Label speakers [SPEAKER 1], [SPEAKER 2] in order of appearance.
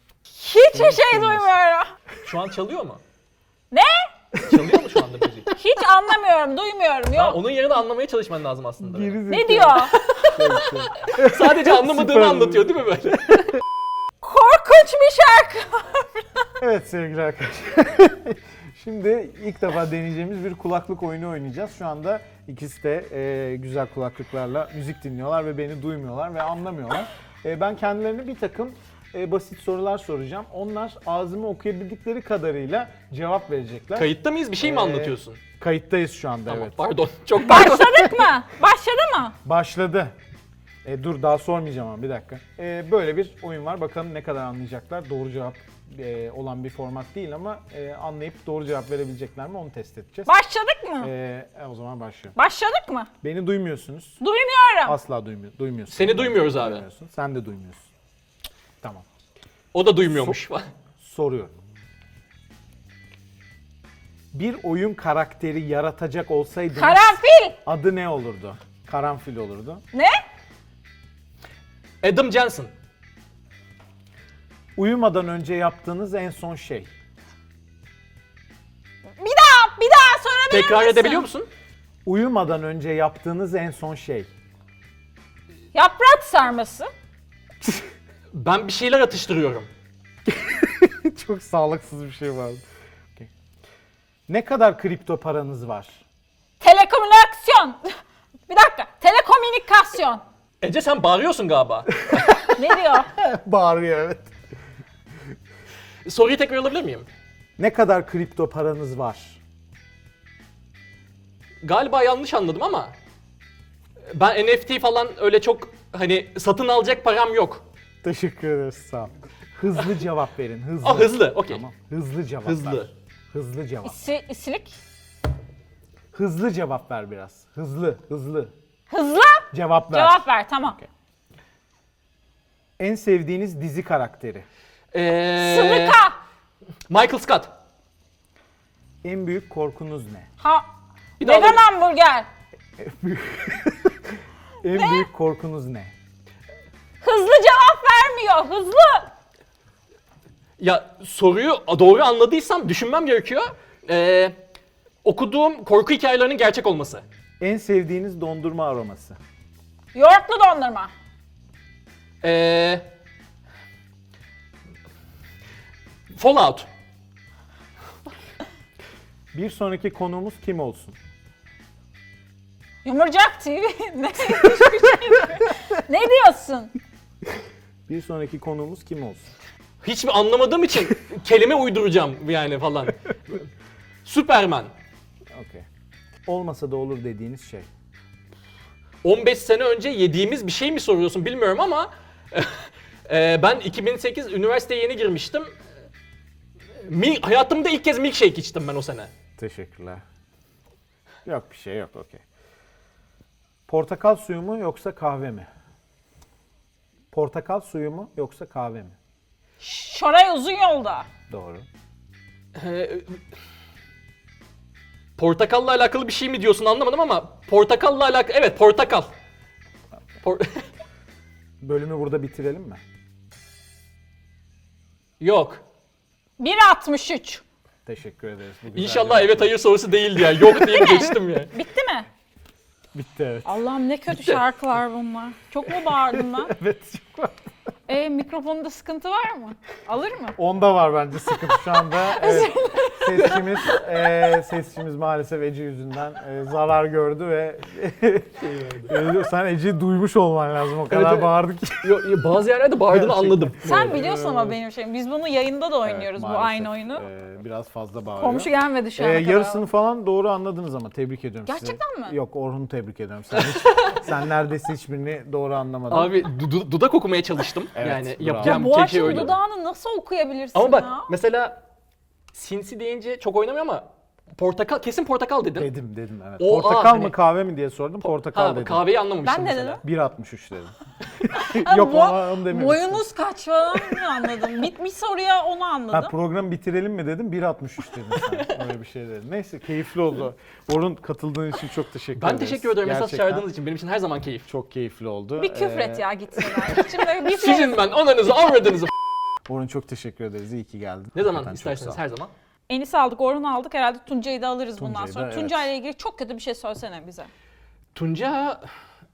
[SPEAKER 1] Hiçbir şey duymuyorum.
[SPEAKER 2] şu an çalıyor mu?
[SPEAKER 1] Ne?
[SPEAKER 2] Çalıyor mu şu anda müzik?
[SPEAKER 1] Hiç anlamıyorum, duymuyorum.
[SPEAKER 2] Ha,
[SPEAKER 1] Yok.
[SPEAKER 2] onun yerini anlamaya çalışman lazım aslında. böyle.
[SPEAKER 1] Ne diyor?
[SPEAKER 2] Sadece anlamadığını
[SPEAKER 3] Süper.
[SPEAKER 2] anlatıyor değil mi böyle?
[SPEAKER 1] Korkunç bir şarkı.
[SPEAKER 3] Evet sevgili arkadaşlar. Şimdi ilk defa deneyeceğimiz bir kulaklık oyunu oynayacağız. Şu anda ikisi de e, güzel kulaklıklarla müzik dinliyorlar ve beni duymuyorlar ve anlamıyorlar. E, ben kendilerine bir takım e, basit sorular soracağım. Onlar ağzımı okuyabildikleri kadarıyla cevap verecekler.
[SPEAKER 2] Kayıtta mıyız? Bir şey mi
[SPEAKER 3] Ee,
[SPEAKER 2] anlatıyorsun?
[SPEAKER 3] Kayıttayız şu anda
[SPEAKER 2] Tamam,
[SPEAKER 3] evet.
[SPEAKER 2] pardon. Çok pardon.
[SPEAKER 1] Başladık mı? Başladı mı?
[SPEAKER 3] Başladı. E, dur daha sormayacağım ama bir dakika. E, böyle bir oyun var. Bakalım ne kadar anlayacaklar. Doğru cevap e, olan bir format değil ama e, anlayıp doğru cevap verebilecekler mi onu test edeceğiz.
[SPEAKER 1] Başladık mı?
[SPEAKER 3] E, e, o zaman başlıyorum.
[SPEAKER 1] Başladık mı?
[SPEAKER 3] Beni duymuyorsunuz.
[SPEAKER 1] Duymuyorum.
[SPEAKER 3] Asla duymuyor, duymuyorsun.
[SPEAKER 2] Seni duymuyoruz abi.
[SPEAKER 3] Duymuyorsun. Sen de duymuyorsun. Tamam.
[SPEAKER 2] O da duymuyormuş.
[SPEAKER 3] Soruyorum. Bir oyun karakteri yaratacak olsaydınız
[SPEAKER 1] Karanfil.
[SPEAKER 3] adı ne olurdu? Karanfil olurdu.
[SPEAKER 1] Ne?
[SPEAKER 2] Adam Jensen.
[SPEAKER 3] Uyumadan önce yaptığınız en son şey.
[SPEAKER 1] Bir daha, bir daha sorabilir
[SPEAKER 2] Tekrar
[SPEAKER 1] misin?
[SPEAKER 2] edebiliyor musun?
[SPEAKER 3] Uyumadan önce yaptığınız en son şey.
[SPEAKER 1] Yaprak sarması.
[SPEAKER 2] Ben bir şeyler atıştırıyorum.
[SPEAKER 3] Çok sağlıksız bir şey vardı. Okey. Ne kadar kripto paranız var?
[SPEAKER 1] Telekomünikasyon. Bir dakika. Telekomünikasyon.
[SPEAKER 2] Ece sen bağırıyorsun galiba.
[SPEAKER 1] Ne diyor?
[SPEAKER 3] Bağırıyor evet.
[SPEAKER 2] Soruyu tekrar alabilir miyim?
[SPEAKER 3] Ne kadar kripto paranız var?
[SPEAKER 2] Galiba yanlış anladım ama ben NFT falan öyle çok hani satın alacak param yok.
[SPEAKER 3] Teşekkür ederiz sağ ol. Hızlı cevap verin hızlı.
[SPEAKER 2] Ah hızlı. Okey.
[SPEAKER 3] Tamam. Hızlı cevap ver.
[SPEAKER 2] Hızlı.
[SPEAKER 3] Hızlı cevap.
[SPEAKER 1] İsi, isilik.
[SPEAKER 3] Hızlı cevap ver biraz. Hızlı hızlı.
[SPEAKER 1] Hızlı
[SPEAKER 3] Cevap ver.
[SPEAKER 1] cevap ver. Tamam.
[SPEAKER 3] En sevdiğiniz dizi karakteri.
[SPEAKER 2] Ee,
[SPEAKER 1] Sılıka.
[SPEAKER 2] Michael Scott.
[SPEAKER 3] En büyük korkunuz ne?
[SPEAKER 1] Ha.
[SPEAKER 2] Bir daha
[SPEAKER 1] Vegan
[SPEAKER 2] alayım.
[SPEAKER 1] hamburger.
[SPEAKER 3] En büyük korkunuz ne?
[SPEAKER 1] Hızlı cevap vermiyor. Hızlı.
[SPEAKER 2] Ya soruyu doğru anladıysam düşünmem gerekiyor. Ee, okuduğum korku hikayelerinin gerçek olması.
[SPEAKER 3] En sevdiğiniz dondurma aroması.
[SPEAKER 1] Yoğurtlu dondurma.
[SPEAKER 2] Ee, Fallout.
[SPEAKER 3] Bir sonraki konuğumuz kim olsun?
[SPEAKER 1] Yumurcak TV. ne? Hiçbir şey yok. ne diyorsun?
[SPEAKER 3] Bir sonraki konuğumuz kim olsun?
[SPEAKER 2] Hiç mi anlamadığım için kelime uyduracağım yani falan. Superman.
[SPEAKER 3] Okey. Olmasa da olur dediğiniz şey.
[SPEAKER 2] 15 sene önce yediğimiz bir şey mi soruyorsun bilmiyorum ama e, ben 2008 üniversiteye yeni girmiştim. Mi, hayatımda ilk kez milkshake içtim ben o sene.
[SPEAKER 3] Teşekkürler. Yok bir şey yok okey. Portakal suyu mu yoksa kahve mi? Portakal suyu mu yoksa kahve mi?
[SPEAKER 1] Şoray uzun yolda.
[SPEAKER 3] Doğru.
[SPEAKER 2] E, portakalla alakalı bir şey mi diyorsun anlamadım ama portakalla alakalı evet portakal. Por-
[SPEAKER 3] Bölümü burada bitirelim mi?
[SPEAKER 2] Yok.
[SPEAKER 1] 1.63.
[SPEAKER 3] Teşekkür ederiz. Bu güzel
[SPEAKER 2] İnşallah
[SPEAKER 3] cevap.
[SPEAKER 2] evet hayır sorusu değildi ya. Yok diye geçtim ya.
[SPEAKER 1] Bitti mi?
[SPEAKER 3] Bitti evet.
[SPEAKER 1] Allah'ım ne kötü şarkılar bunlar. Çok mu bağırdım ben?
[SPEAKER 3] Evet. çok var.
[SPEAKER 1] E, mikrofonda sıkıntı var mı? Alır mı?
[SPEAKER 3] Onda var bence sıkıntı şu anda. Evet. Sesçimiz, e, sesçimiz maalesef Ece yüzünden e, zarar gördü ve E, sen Ece'yi duymuş olman lazım o kadar
[SPEAKER 2] evet.
[SPEAKER 3] bağırdı ki.
[SPEAKER 2] Yo- yo, bazı yerlerde bağırdığını anladım.
[SPEAKER 1] Sen biliyorsun ama benim şeyim. Biz bunu yayında da oynuyoruz bu
[SPEAKER 3] Maalesef,
[SPEAKER 1] aynı oyunu.
[SPEAKER 3] e, biraz fazla bağırıyor.
[SPEAKER 1] Komşu gelmedi şu
[SPEAKER 3] Ee,
[SPEAKER 1] ana kadar.
[SPEAKER 3] yarısını falan doğru anladınız ama tebrik ediyorum sizi.
[SPEAKER 1] Gerçekten mi?
[SPEAKER 3] Yok Orhun'u tebrik ediyorum. Sen, hiç, sen neredeyse hiçbirini doğru anlamadın.
[SPEAKER 2] Abi du- dudak okumaya çalıştım.
[SPEAKER 3] Evet,
[SPEAKER 2] yani
[SPEAKER 3] bravo.
[SPEAKER 2] yapacağım
[SPEAKER 1] Ya bu
[SPEAKER 2] şey
[SPEAKER 1] aşkın
[SPEAKER 2] oynadım.
[SPEAKER 1] dudağını nasıl okuyabilirsin
[SPEAKER 2] Ama bak
[SPEAKER 1] ya?
[SPEAKER 2] mesela sinsi deyince çok oynamıyor ama portakal kesin portakal dedim.
[SPEAKER 3] Dedim dedim evet.
[SPEAKER 2] O,
[SPEAKER 3] portakal
[SPEAKER 2] aa,
[SPEAKER 3] mı
[SPEAKER 2] hani-
[SPEAKER 3] kahve mi diye sordum. Portakal
[SPEAKER 2] ha,
[SPEAKER 3] dedim.
[SPEAKER 2] kahveyi anlamamıştım
[SPEAKER 1] Ben de
[SPEAKER 2] mesela.
[SPEAKER 1] dedim.
[SPEAKER 3] 1.63 dedim.
[SPEAKER 1] Ha,
[SPEAKER 3] Yok
[SPEAKER 1] bu-
[SPEAKER 3] ona onu dememiştim.
[SPEAKER 1] Boyunuz kaç falan mı anladım? Bitmiş soruya onu
[SPEAKER 3] Ha,
[SPEAKER 1] anladım.
[SPEAKER 3] programı bitirelim mi dedim 1.63 dedim sen. Öyle bir şey dedim. Neyse keyifli oldu. Orhun katıldığın için çok teşekkür
[SPEAKER 2] Ben
[SPEAKER 3] ederiz.
[SPEAKER 2] teşekkür ederim esas
[SPEAKER 3] Gerçekten
[SPEAKER 2] çağırdığınız için. Benim için her zaman keyif.
[SPEAKER 3] Çok keyifli oldu.
[SPEAKER 1] bir küfür
[SPEAKER 3] Ee,
[SPEAKER 1] et ya gitsinler. İçimde bir şey.
[SPEAKER 2] Sizin ben ananızı avradınızı
[SPEAKER 3] Orhun çok teşekkür ederiz. İyi ki geldin.
[SPEAKER 2] Ne zaman
[SPEAKER 3] Hakikaten çok
[SPEAKER 2] isterseniz
[SPEAKER 3] sağ ol.
[SPEAKER 2] her zaman.
[SPEAKER 1] Enis'i aldık, Orhan'ı aldık. Herhalde Tuncay'ı da alırız bundan
[SPEAKER 3] Tuncay'ı da,
[SPEAKER 1] sonra.
[SPEAKER 3] evet.
[SPEAKER 1] Tuncay'la ilgili çok kötü bir şey söylesene bize.
[SPEAKER 2] Tunca